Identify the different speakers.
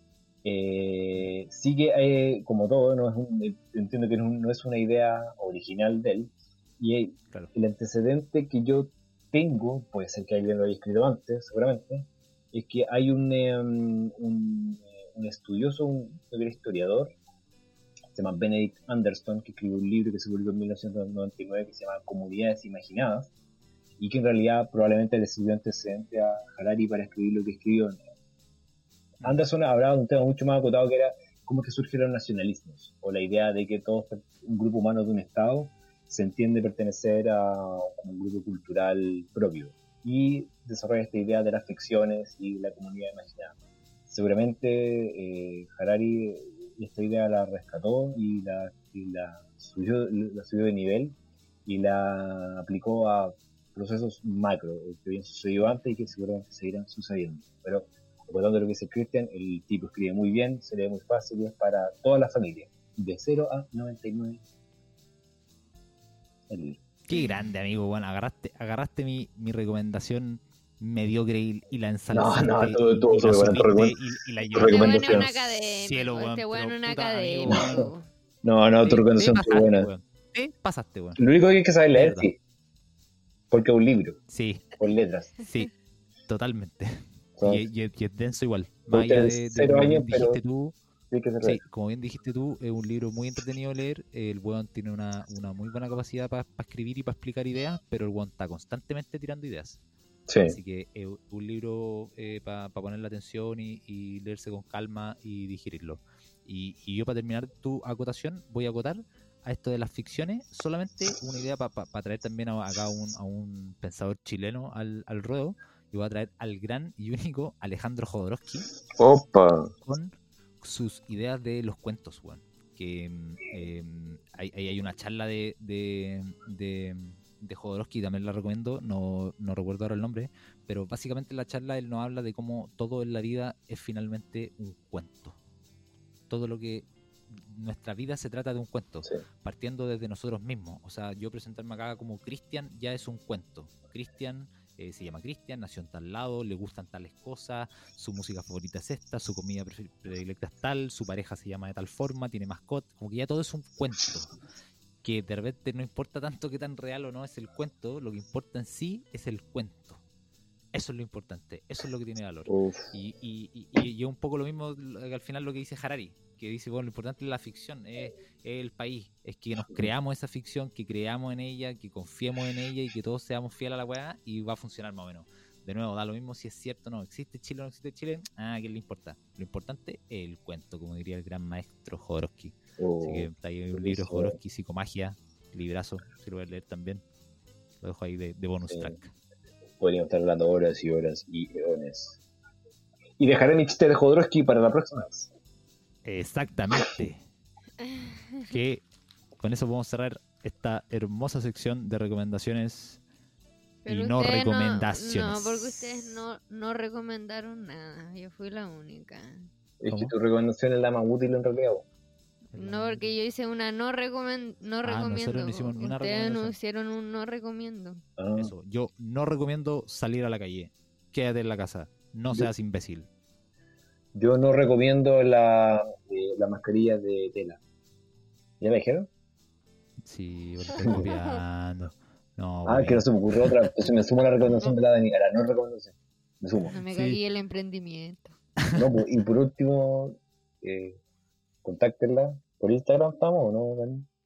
Speaker 1: Eh, sí que, eh, como todo, no es un- eh, entiendo que no, no es una idea original de él, y eh,
Speaker 2: Claro.
Speaker 1: el antecedente que yo tengo, puede ser que alguien lo haya escrito antes, seguramente, es que hay un, eh, um, un, eh, un estudioso, un, creo que era historiador, se llama Benedict Anderson, que escribió un libro que se publicó en 1999 que se llama Comunidades Imaginadas, y que en realidad probablemente le sirvió antecedente a Harari para escribir lo que escribió. Anderson hablaba de un tema mucho más acotado que era cómo es que surgen los nacionalismos, o la idea de que todo per- un grupo humano de un Estado se entiende pertenecer a un grupo cultural propio y desarrolla esta idea de las ficciones y la comunidad imaginada. Seguramente eh, Harari eh, esta idea la rescató y la, y la subió, la subió de nivel y la aplicó a procesos macro eh, que habían sucedido antes y que seguramente seguirán sucediendo. Pero, recordando lo que dice Christian, el tipo escribe muy bien, se lee muy fácil y es para toda la familia, de 0 a 99. El libro.
Speaker 2: Qué grande, amigo. Bueno, agarraste, agarraste mi, mi recomendación mediocre y, y la ensalaste.
Speaker 1: No, no, todo- todo
Speaker 2: y la
Speaker 1: sobre bueno,
Speaker 2: supiste
Speaker 1: recuerdo-
Speaker 2: y- y la
Speaker 3: Este
Speaker 2: llevaste.
Speaker 3: weón es
Speaker 1: recomendación.
Speaker 3: un académico.
Speaker 2: Cielo, weón,
Speaker 3: este weón es un
Speaker 2: pero puta, amigo,
Speaker 3: académico.
Speaker 1: No, no,
Speaker 2: Te-
Speaker 1: tu recomendación
Speaker 2: te
Speaker 1: fue
Speaker 2: pasaste,
Speaker 1: buena.
Speaker 2: weón. Te pasaste, weón.
Speaker 1: Lo único que hay que saber leer,
Speaker 2: Mierda.
Speaker 1: sí. Porque es un libro,
Speaker 2: Sí,
Speaker 1: con letras.
Speaker 2: sí, totalmente.
Speaker 1: Son-
Speaker 2: Y, y- y es denso igual.
Speaker 1: Voy
Speaker 2: Más allá
Speaker 1: a
Speaker 2: de,
Speaker 1: tener
Speaker 2: de
Speaker 1: cero
Speaker 2: como bien
Speaker 1: años, pero-
Speaker 2: dijiste tú,
Speaker 1: sí que se
Speaker 2: sí,
Speaker 1: lee.
Speaker 2: como bien dijiste tú, es un libro muy entretenido de leer. El weón tiene una, una muy buena capacidad para escribir y para explicar ideas, pero el weón está constantemente tirando ideas.
Speaker 1: Sí.
Speaker 2: Así que es un libro para poner la atención y, y leerse con calma y digerirlo. Y, y yo para terminar tu acotación voy a acotar a esto de las ficciones solamente una idea para traer también a- acá un, a un pensador chileno al, al ruedo y voy a traer al gran y único Alejandro Jodorowsky
Speaker 1: Opa.
Speaker 2: con sus ideas de los cuentos, weón. Que mm, eh, hay, hay- hay una charla de, de, de, de Jodorowsky, también la recomiendo, no, no recuerdo ahora el nombre, pero básicamente en la charla él nos habla de cómo todo en la vida es finalmente un cuento. Todo lo que nuestra vida se trata de un cuento
Speaker 1: Sí.
Speaker 2: partiendo desde nosotros mismos. O sea, yo presentarme acá como Cristian ya es un cuento. Cristian eh, se llama Cristian, nació en tal lado, le gustan tales cosas, su música favorita es esta, su comida pre- predilecta es tal, su pareja se llama de tal forma, tiene mascot, como que ya todo es un cuento. Que de repente no importa tanto qué tan real o no es el cuento, lo que importa en sí es el cuento. Eso es lo importante, eso es lo que tiene valor.
Speaker 1: Uf,
Speaker 2: Y, y, y- y- y es un poco lo mismo lo- que al final lo que dice Harari, que dice, bueno, lo importante es la ficción, es, es el país, es que nos creamos esa ficción, que creamos en ella, que confiemos en ella y que todos seamos fieles a la weá y va a funcionar más o menos. De nuevo, da lo mismo si es cierto o no, existe Chile o no existe Chile, ah, ¿a quién le importa? Lo importante es el cuento, como diría el gran maestro Jodorowsky.
Speaker 1: oh,
Speaker 2: Así que está ahí un
Speaker 1: qué
Speaker 2: libro,
Speaker 1: cosa.
Speaker 2: Jodorowsky, Psicomagia, librazo, si lo voy a leer también. Lo dejo ahí de, de bonus
Speaker 1: Sí.
Speaker 2: track.
Speaker 1: podríamos estar hablando horas y horas y eones. Y dejaré mi chiste de Jodorowsky para la próxima vez.
Speaker 2: Exactamente. que con eso podemos cerrar esta hermosa sección de recomendaciones. Y no
Speaker 3: ustedes No,
Speaker 2: recomendaciones.
Speaker 3: porque ustedes no, no recomendaron nada. Yo fui la única.
Speaker 1: Es que
Speaker 2: ¿Cómo?
Speaker 1: tu recomendación es la más útil en realidad. bo.
Speaker 3: No, porque yo hice una no, recomen no
Speaker 2: Ah, nosotros
Speaker 3: recomiendo.
Speaker 2: no hicimos ni una
Speaker 3: ustedes no
Speaker 2: recomendación.
Speaker 3: hicieron un no recomiendo.
Speaker 1: Ah,
Speaker 2: Eso, yo no recomiendo salir a la calle. Quédate en la casa. No seas imbécil.
Speaker 1: Yo no recomiendo la, eh, la mascarilla de tela. ¿Ya me dijeron?
Speaker 2: Sí, porque estoy copiando. No,
Speaker 1: ah,
Speaker 2: bueno.
Speaker 1: que no se me ocurrió otra. Entonces me sumo a la recomendación de la Dani, a la no recomendación. Me sumo.
Speaker 3: No me
Speaker 2: Sí.
Speaker 3: caí el emprendimiento.
Speaker 1: No, po, y por último, eh, contáctenla. ¿Por Instagram estamos o no, Dani?